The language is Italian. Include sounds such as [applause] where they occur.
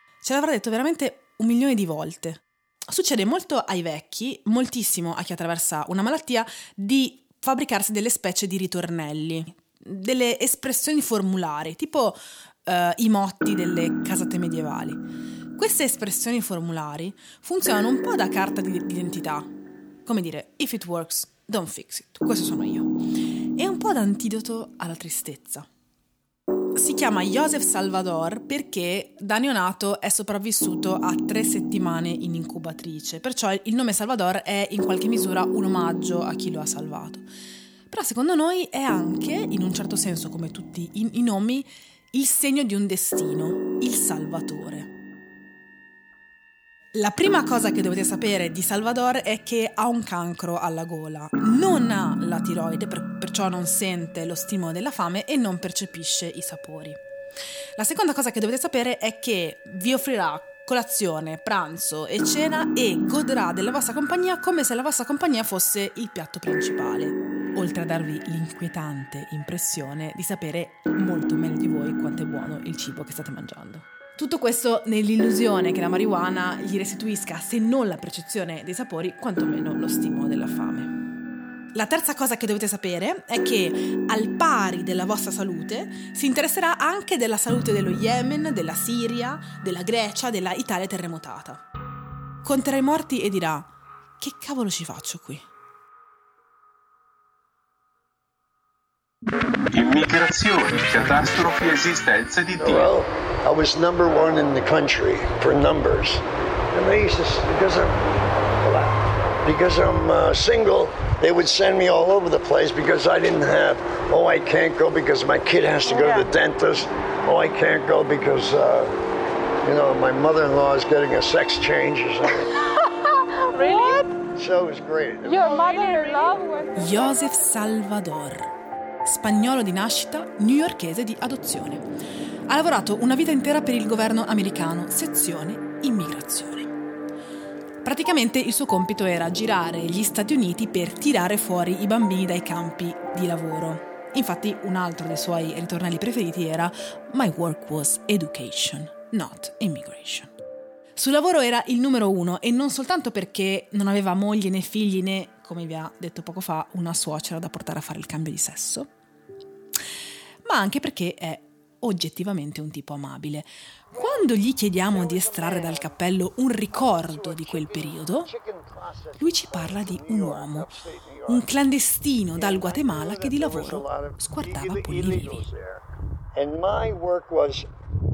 Ce l'avrà detto veramente un milione di volte. Succede molto ai vecchi, moltissimo a chi attraversa una malattia, di fabbricarsi delle specie di ritornelli, delle espressioni formulari, tipo eh, i motti delle casate medievali. Queste espressioni formulari funzionano un po' da carta di identità, come dire if it works, don't fix it, questo sono io, e un po' da antidoto alla tristezza. Si chiama Joseph Salvador perché da neonato è sopravvissuto a tre settimane in incubatrice, perciò il nome Salvador è in qualche misura un omaggio a chi lo ha salvato. Però secondo noi è anche, in un certo senso come tutti i, nomi, il segno di un destino, il Salvatore. La prima cosa che dovete sapere di Salvador è che ha un cancro alla gola, non ha la tiroide, per- perciò non sente lo stimolo della fame e non percepisce i sapori. La seconda cosa che dovete sapere è che vi offrirà colazione, pranzo e cena e godrà della vostra compagnia come se la vostra compagnia fosse il piatto principale, oltre a darvi l'inquietante impressione di sapere molto meglio di voi quanto è buono il cibo che state mangiando. Tutto questo nell'illusione che la marijuana gli restituisca, se non la percezione dei sapori, quantomeno lo stimolo della fame. La terza cosa che dovete sapere è che, al pari della vostra salute, si interesserà anche della salute dello Yemen, della Siria, della Grecia, della Italia terremotata. Conterà i morti e dirà: Che cavolo ci faccio qui? Il Migrazioni, catastrofi, esistenza di Dio. Well, I was number one in the country for numbers. And they used to, because I'm, because I'm uh, single, they would send me all over the place because I didn't have, oh, I can't go because my kid has to go to the dentist. Oh, I can't go because, uh, you know, my mother-in-law is getting a sex change or something. [laughs] Really? so it was great. Your mother-in-law was Joseph Salvador, spagnolo di nascita, newyorkese di adozione. Ha lavorato una vita intera per il governo americano, sezione immigrazione. Praticamente il suo compito era girare gli Stati Uniti per tirare fuori i bambini dai campi di lavoro. Infatti un altro dei suoi ritornelli preferiti era My work was education, not immigration. Sul lavoro era il numero uno e non soltanto perché non aveva moglie né figli né, come vi ha detto poco fa, una suocera da portare a fare il cambio di sesso, ma anche perché è oggettivamente un tipo amabile. Quando gli chiediamo di estrarre dal cappello un ricordo di quel periodo, lui ci parla di un uomo, un clandestino dal Guatemala che di lavoro sguardava polli vivi. And my work was